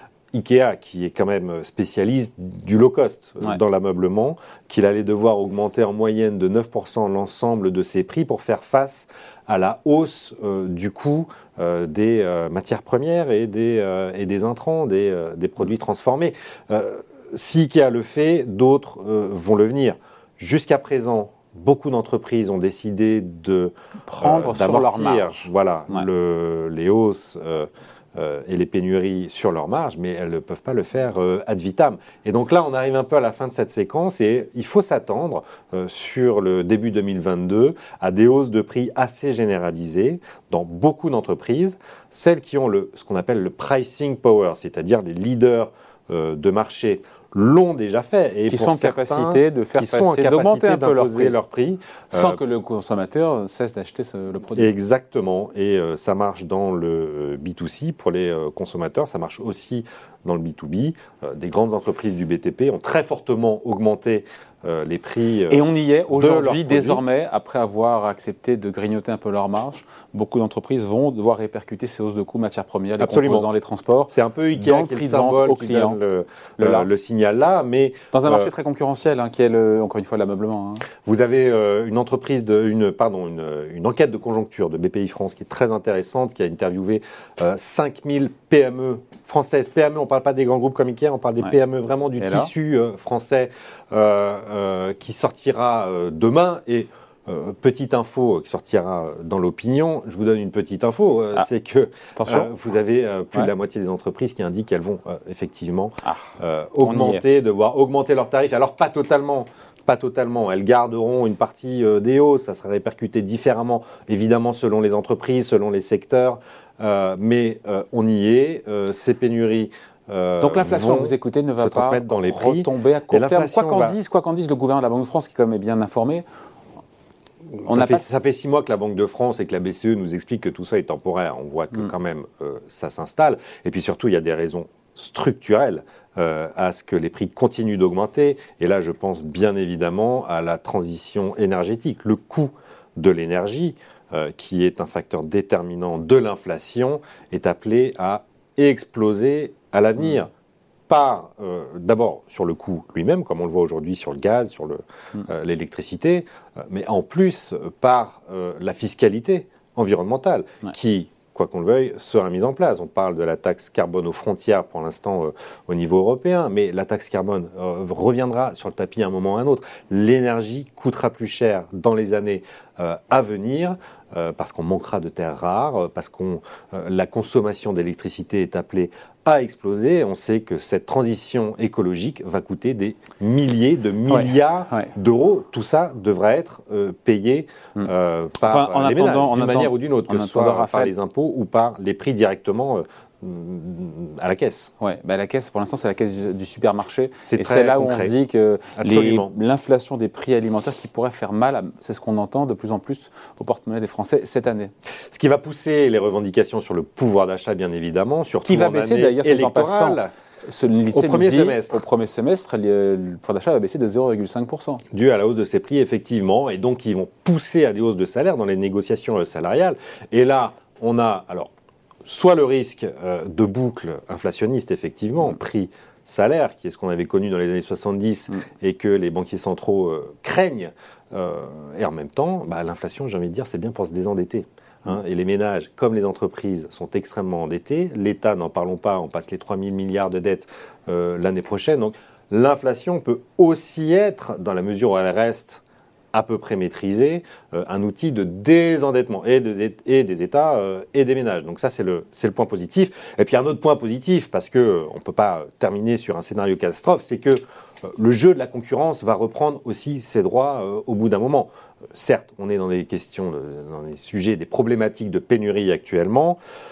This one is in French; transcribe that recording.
Ikea, qui est quand même spécialiste du low cost dans l'ameublement, qu'il allait devoir augmenter en moyenne de 9% l'ensemble de ses prix pour faire face à la hausse du coût des matières premières et des, et des intrants, des, des produits transformés. si Ikea le fait, d'autres vont le venir. Jusqu'à présent, beaucoup d'entreprises ont décidé de prendre euh, sur leur marge. Voilà, les hausses euh, euh, et les pénuries sur leur marge, mais elles ne peuvent pas le faire ad vitam. Et donc là, on arrive un peu à la fin de cette séquence et il faut s'attendre sur le début 2022 à des hausses de prix assez généralisées dans beaucoup d'entreprises, celles qui ont le, ce qu'on appelle le pricing power, c'est-à-dire les leaders de marché l'ont déjà fait. Et qui sont en capacité de faire passer, d'augmenter un peu leur prix, sans euh, que le consommateur cesse d'acheter le produit. Exactement. Et euh, ça marche dans le B2C euh, pour les consommateurs, ça marche aussi dans le B2B. des grandes entreprises du BTP ont très fortement augmenté euh, les prix. Euh, et on y est aujourd'hui, désormais, après avoir accepté de grignoter un peu leur marge, beaucoup d'entreprises vont devoir répercuter ces hausses de coûts matières premières, les Absolument. composants, les transports. C'est un peu Ikea qui est le symbole qui donne le, le, signal là, mais dans un marché euh, très concurrentiel, hein, qui est encore une fois l'ameublement. Hein. Vous avez une entreprise de, une, pardon, une, une, enquête de conjoncture de BPI France qui est très intéressante, qui a interviewé 5000 PME françaises. PME, on ne parle pas des grands groupes comme Ikea, on parle des PME vraiment du tissu français. Euh, qui sortira euh, demain et euh, petite info qui sortira dans l'opinion, je vous donne une petite info, ah. c'est que vous avez plus de la moitié des entreprises qui indiquent qu'elles vont effectivement ah. augmenter, devoir augmenter leurs tarifs. Alors pas totalement, pas totalement. Elles garderont une partie des hausses, ça sera répercuté différemment, évidemment selon les entreprises, selon les secteurs, mais on y est. ces pénuries euh, Donc l'inflation, vous écoutez, ne va pas dans les prix. retomber à court terme. Quoi qu'en dise, quoi qu'en dise le gouvernement de la Banque de France, qui quand même est bien informé, on ça, fait, ça, fait, six mois que la Banque de France et que la BCE nous expliquent que tout ça est temporaire. On voit que mm. quand même euh, ça s'installe. Et puis surtout, il y a des raisons structurelles euh, à ce que les prix continuent d'augmenter. Et là, je pense bien évidemment à la transition énergétique. Le coût de l'énergie, qui est un facteur déterminant de l'inflation, est appelé à exploser à l'avenir. Mm. Pas euh, d'abord sur le coût lui-même, comme on le voit aujourd'hui sur le gaz, sur mm. euh, l'électricité, euh, mais en plus par la fiscalité environnementale, qui, quoi qu'on le veuille, sera mise en place. On parle de la taxe carbone aux frontières pour l'instant au niveau européen, mais la taxe carbone reviendra sur le tapis à un moment ou à un autre. L'énergie coûtera plus cher dans les années à venir. parce qu'on manquera de terres rares, parce que la consommation d'électricité est appelée a explosé. On sait que cette transition écologique va coûter des milliers de milliards d'euros. Tout ça devrait être euh, payé hmm. euh, par les ménages, d'une manière ou d'une autre, que ce soit par les impôts ou par les prix directement euh, à la caisse. Oui, bah la caisse, pour l'instant, c'est la caisse du, supermarché. Et c'est là où on se dit que l'inflation des prix alimentaires qui pourrait faire mal, c'est ce qu'on entend de plus en plus au porte-monnaie des Français cette année. Ce qui va pousser les revendications sur le pouvoir d'achat, bien évidemment, surtout qui va baisser d'ailleurs en passant. au premier semestre. Au premier semestre, le pouvoir d'achat va baisser de 0,5%. Dû à la hausse de ces prix, effectivement, et donc ils vont pousser à des hausses de salaire dans les négociations salariales. Et là, on a, alors soit le risque euh, de boucle inflationniste, effectivement, mm. prix-salaire, qui est ce qu'on avait connu dans les années 70 mm. et que les banquiers centraux euh, craignent, euh, et en même temps, bah, l'inflation, j'ai envie de dire, c'est bien pour se désendetter. Hein. Mm. et les ménages, comme les entreprises, sont extrêmement endettés. L'État, n'en parlons pas, on passe les 3 000 milliards de dettes l'année prochaine. Donc l'inflation peut aussi être, dans la mesure où elle reste à peu près maîtrisé, euh, un outil de désendettement et, des États euh, et des ménages. Donc ça, c'est le, le point positif. Et puis un autre point positif, parce qu'on euh, ne peut pas terminer sur un scénario catastrophe, c'est que le jeu de la concurrence va reprendre aussi ses droits au bout d'un moment. certes, on est dans des questions, dans des sujets, des problématiques de pénurie actuellement.